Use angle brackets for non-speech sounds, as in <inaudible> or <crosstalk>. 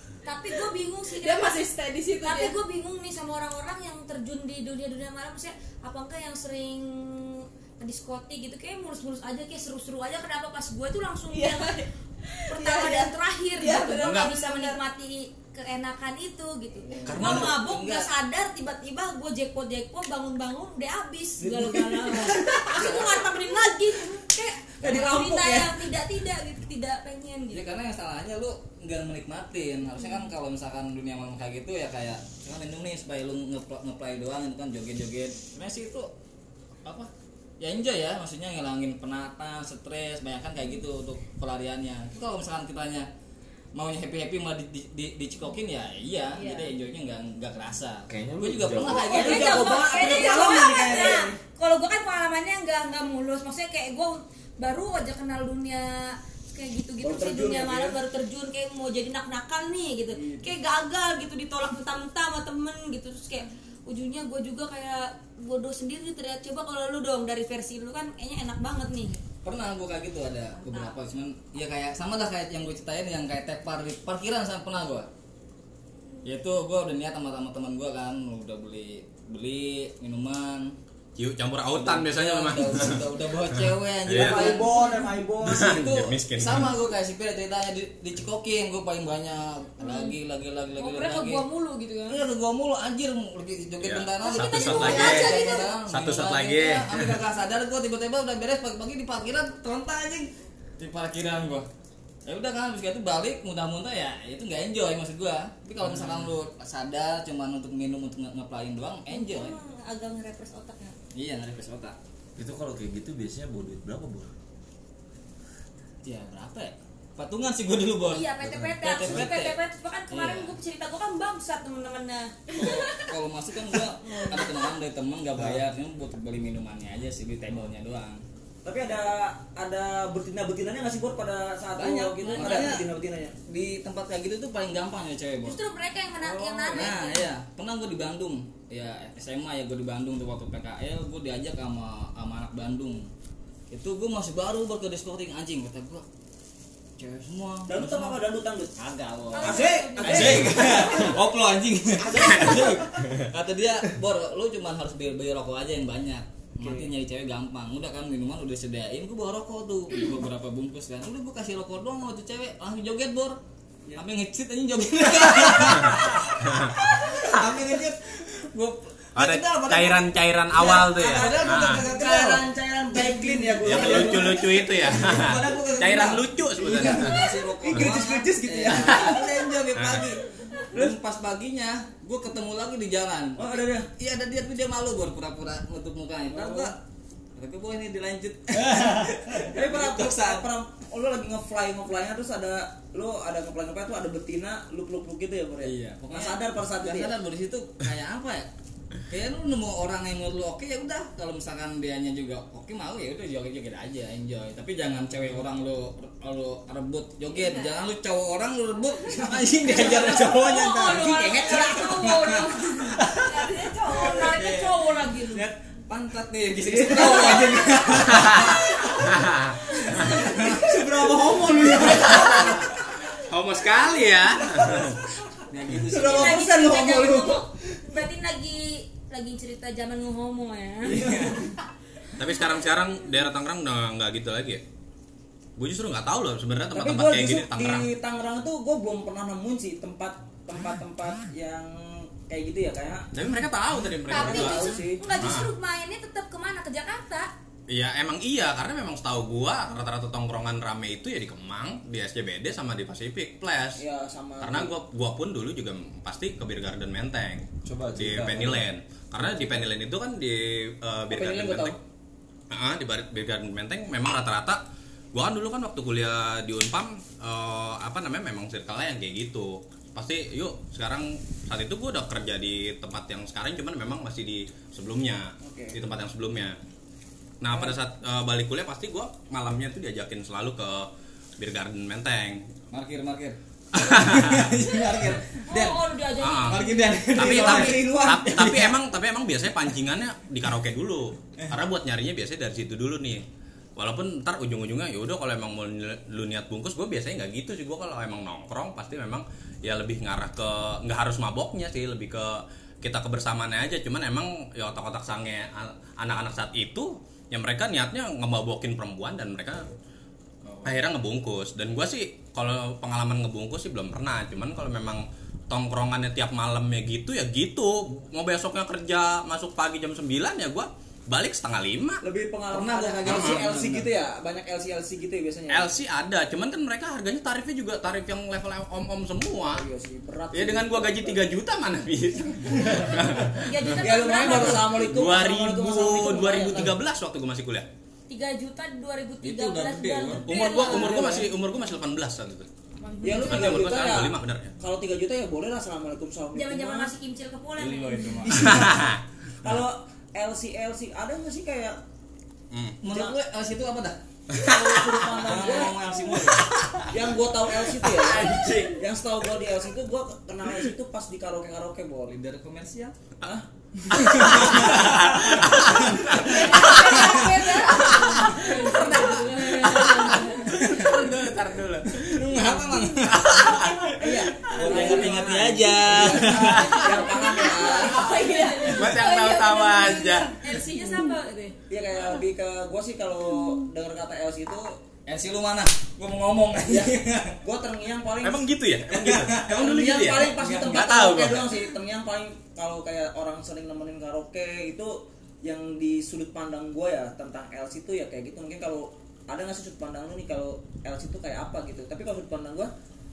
Tapi gue bingung sih Dia masih stay di situ tapi dia. gue bingung nih sama orang-orang yang terjun di dunia dunia malam maksudnya apakah yang sering ke diskotik gitu kayak mulus-mulus aja kayak seru-seru aja kenapa pas gue tuh langsung Iya. yang pertama Iya, dan iya. terakhir Iya, gitu benar, nggak benar, bisa benar. Iya. menikmati keenakan itu gitu Karena Gua lu- mabuk enggak. gak sadar tiba-tiba gue jackpot jackpot bangun-bangun udah habis Iya. galau-galau terus gue nggak temenin lagi kayak Nggak dirampok cerita ya? yang tidak tidak gitu tidak pengen gitu Ya karena yang salahnya lu nggak menikmatin. Harusnya kan kalau misalkan dunia malam kayak gitu ya kayak kan minum nih supaya lu nge- ngeplay doang itu kan joget-joget. Messi itu apa? Ya enjoy ya, maksudnya ngilangin penatan, stres, bayangkan kayak gitu untuk pelariannya. Itu kalau misalkan kitanya maunya happy happy malah di, di, di- dicekokin ya iya Iya. jadi enjoynya nggak nggak kerasa Kayaknya gue lu juga jauh. pernah kayak Kayaknya gitu jago jago banget, kayaknya punya jago pengalaman banget. kayaknya. Nah, iya, kalau gue kan pengalamannya nggak nggak mulus maksudnya kayak gue baru aja kenal dunia kayak gitu-gitu Baru sih terjun dunia gitu malam ya. baru terjun kayak mau jadi nak-nakan nih gitu kayak gagal gitu ditolak mentah-mentah sama temen gitu terus kayak ujungnya gue juga kayak bodoh sendiri terlihat coba kalau lu dong dari versi lu kan kayaknya enak banget nih pernah gue kayak gitu ada beberapa cuman ya kayak sama lah kayak yang gue ceritain yang kayak tepar di parkiran sama pernah gue yaitu gue udah niat sama sama teman gue kan udah beli beli minuman Ciu campur autan biasanya ya. udah, mah. udah, udah, udah bawa cewek anjir Iya. apaan. Aibon, em Aibon. itu Biar <laughs> miskin. sama gue kayak sipir ceritanya di, dicekokin gue paling banyak lagi lagi lagi lagi mau Iya, lagi ke gua mulu gitu kan Iya ke gua mulu anjir joget joget Iya. bentar aja. Satu Kita shot juga lagi. aja Satu gitu. Gila shot gitu. lagi. Ya, Sampai kakak sadar gua tiba-tiba udah beres pagi-pagi di parkiran terlentang anjing. Di parkiran gua. Ya udah kan habis itu balik muntah-muntah ya itu nggak enjoy maksud gua. Tapi kalau misalkan lu sadar cuman untuk minum untuk nge- ngeplayin doang enjoy. Emang Hmm, agak ngerepres otaknya Iya nge-refresh otak. Itu kalau kayak gitu biasanya bawa duit berapa, Bu? Ya berapa ya? Patungan sih gua dulu bor. iya PT-PT aku PT. PT-PT bahkan kan kemarin Iya. gue cerita gue kan bangsat temen-temennya Kalau masuk kan gua ada kenalan dari temen nggak bayar cuma buat beli minumannya aja sih beli tablenya doang. Tapi ada ada betina betinanya nggak sih buat pada saat lu Banyak, gitu? banyak. Ada betina betinanya. di tempat kayak gitu tuh paling gampang ya cewek bos justru mereka yang menarik yang narik nah iya pernah gue di Bandung ya SMA ya gue di Bandung tuh waktu PKL gue diajak sama sama anak Bandung itu gue masih baru baru ke diskotik anjing kata gue cewek semua Dangdut apa apa dangdut dangdut? Eh, agak bos Asik, asik. Anjing. <laughs> Oplo anjing. Kata dia, "Bor, lu cuma harus beli, beli rokok aja yang banyak. Nanti nyari cewek gampang. Udah kan minuman udah sedain, gua bawa rokok tuh. Gua berapa bungkus kan. Udah gua kasih rokok doang sama tuh cewek, langsung joget, Bor. Ya. Sampai ngecit anjing <laughs> joget. Sampai ngecit. Gua Ada Padahal- padahal- cairan-cairan awal tuh ya. Padahal gua Ah, kagak kenal. Cairan cairan baik clean ya gue. Yang Iya, lucu-lucu itu ya. Padahal gua kagak Cairan kenal. lucu Iya, sebenarnya. kasih rokok Gericis-gericis gitu ya. Eh. Lenjol ya pagi. Terus pas paginya, gue ketemu lagi di jalan. Oh ada ada. Iya ada dia tapi dia malu buat pura-pura nutup mukanya. Ntar Oh. gua tapi gua ini dilanjut. Tapi pernah Gitu, pernah San. pernah oh, lu lagi ngefly ngeflynya terus ada lu ada ngefly ngefly tuh ada betina lu peluk peluk gitu ya Bor ya? Nggak sadar pada Iya, saat Nggak itu. ya? sadar dari situ kayak apa ya? Kayak lu nemu orang yang menurut lu oke ya udah kalau misalkan dianya juga oke mau ya udah joget-joget aja enjoy. Tapi jangan cewek orang lu lu rebut joget, jangan lu cowok orang lu rebut <laughs> anjing diajar cowoknya ntar. anjing kayak cowok dong Carinya cowok nariknya cowok lagi lu lihat pantat <laughs> nih gising-gising tahu <laughs> aja nih. Seberapa homo lu Iya. ya? Homo sekali ya. Nah gitu sih. Seberapa Lagi persen lu cerita homo zaman lu? homo. berarti lagi lagi cerita zaman homo ya Tapi sekarang-sekarang daerah Tangerang udah nggak gitu lagi ya. Gue justru nggak tahu loh sebenarnya Tapi tempat-tempat gue kayak justru gini di Tangerang. di Tangerang tuh gue belum pernah nemuin sih tempat tempat tempat yang kayak gitu ya kayak Tapi mereka tahu tadi mereka tapi berdua. tahu justru sih. nggak justru mainnya tetap kemana ke Jakarta Iya emang iya karena memang setahu gua rata-rata tongkrongan rame itu ya di Kemang, di SCBD sama di Pacific Place. ya sama Karena gua gua pun dulu juga pasti ke Beer Garden Menteng. Coba di cerita. Pennyland. Karena di Pennyland itu kan di eh, Beer Garden Pennyland gua Menteng. Ah, di Bar- Beer Garden Menteng memang rata-rata gua kan dulu kan waktu kuliah di Unpam eh, apa namanya memang circle-nya yang kayak gitu. Pasti yuk sekarang saat itu gua udah kerja di tempat yang sekarang cuman memang masih di sebelumnya. Oke. Di tempat yang sebelumnya. Nah, pada saat eh, balik kuliah pasti gua malamnya tuh diajakin selalu ke Beer Garden Menteng. Markir, markir. markir. Dan oh udah diajakin Ah. Markin dan tapi Dari luar, tapi dari luar. tap- tapi emang tapi emang biasanya pancingannya di karaoke dulu karena buat nyarinya biasanya dari situ dulu nih walaupun ntar ujung-ujungnya ya udah kalau emang mau ni- lu niat bungkus gue biasanya nggak gitu sih gue kalau emang nongkrong pasti memang ya lebih ngarah ke nggak harus maboknya sih lebih ke kita kebersamaannya aja cuman emang ya otak-otak sange an- anak-anak saat itu ya mereka niatnya ngemabokin perempuan dan mereka akhirnya ngebungkus dan gua sih kalau pengalaman ngebungkus sih belum pernah cuman kalau memang tongkrongannya tiap malam ya gitu ya gitu mau besoknya kerja masuk pagi jam 9 ya gua balik setengah lima lebih pengalaman Pernah ada gua kagak. LC LC Pernah. gitu ya banyak LC LC gitu ya biasanya LC ada cuman kan mereka harganya tarifnya juga tarif yang level om-om semua iya sih berat ya sih. dengan gua gaji 3 juta mana bisa tiga juta ya lumayan baru assalamualaikum 2000 Assalamualaikum, Assalamualaikum, lumayan lah. 2013 waktu gua masih kuliah tiga juta dua ribu Itu tiga udah belas gede, Bro. Iya, umur gua umur gua masih umur gua masih 18 saat itu ya lu Berarti 3 umur gua juta sekarang ya 25, bener ya? kalau 3 juta ya boleh lah assalamualaikum assalamualaikum zaman zaman Mas. masih kimcil ke polen Gila <laughs> itu mah. kalau LC LC ada nggak sih kayak Hmm. menurut lu LC itu eh, apa dah kalau sudut pandang Jangan gua ngomong LC mulu yang gue tahu LC itu ya yang setahu gue di LC itu gue kenal LC itu pas di karaoke karaoke bol leader komersial Ah, iya, Ntar dulu. <laughs> ngapa mang iya Buat yang ngerti-ngerti aja yang tangan ya Oh, iya. Buat yang tahu-tahu aja. LC nya iya. siapa gitu ya? Iya kayak lebih ke gue sih kalau dengar kata LC itu LC lu mana gua mau ngomong ya gue terngiang paling Emang gitu ya? Emang gitu. Emang dulu terngiang gitu ya? paling pas di tempat Nggak tahu karaoke gua. doang sih terngiang paling kalau kayak orang sering nemenin karaoke itu yang di sudut pandang gue ya tentang LC itu ya kayak gitu mungkin kalau ada nggak sih sudut pandang lu nih kalau LC itu kayak apa gitu tapi kalau sudut pandang gue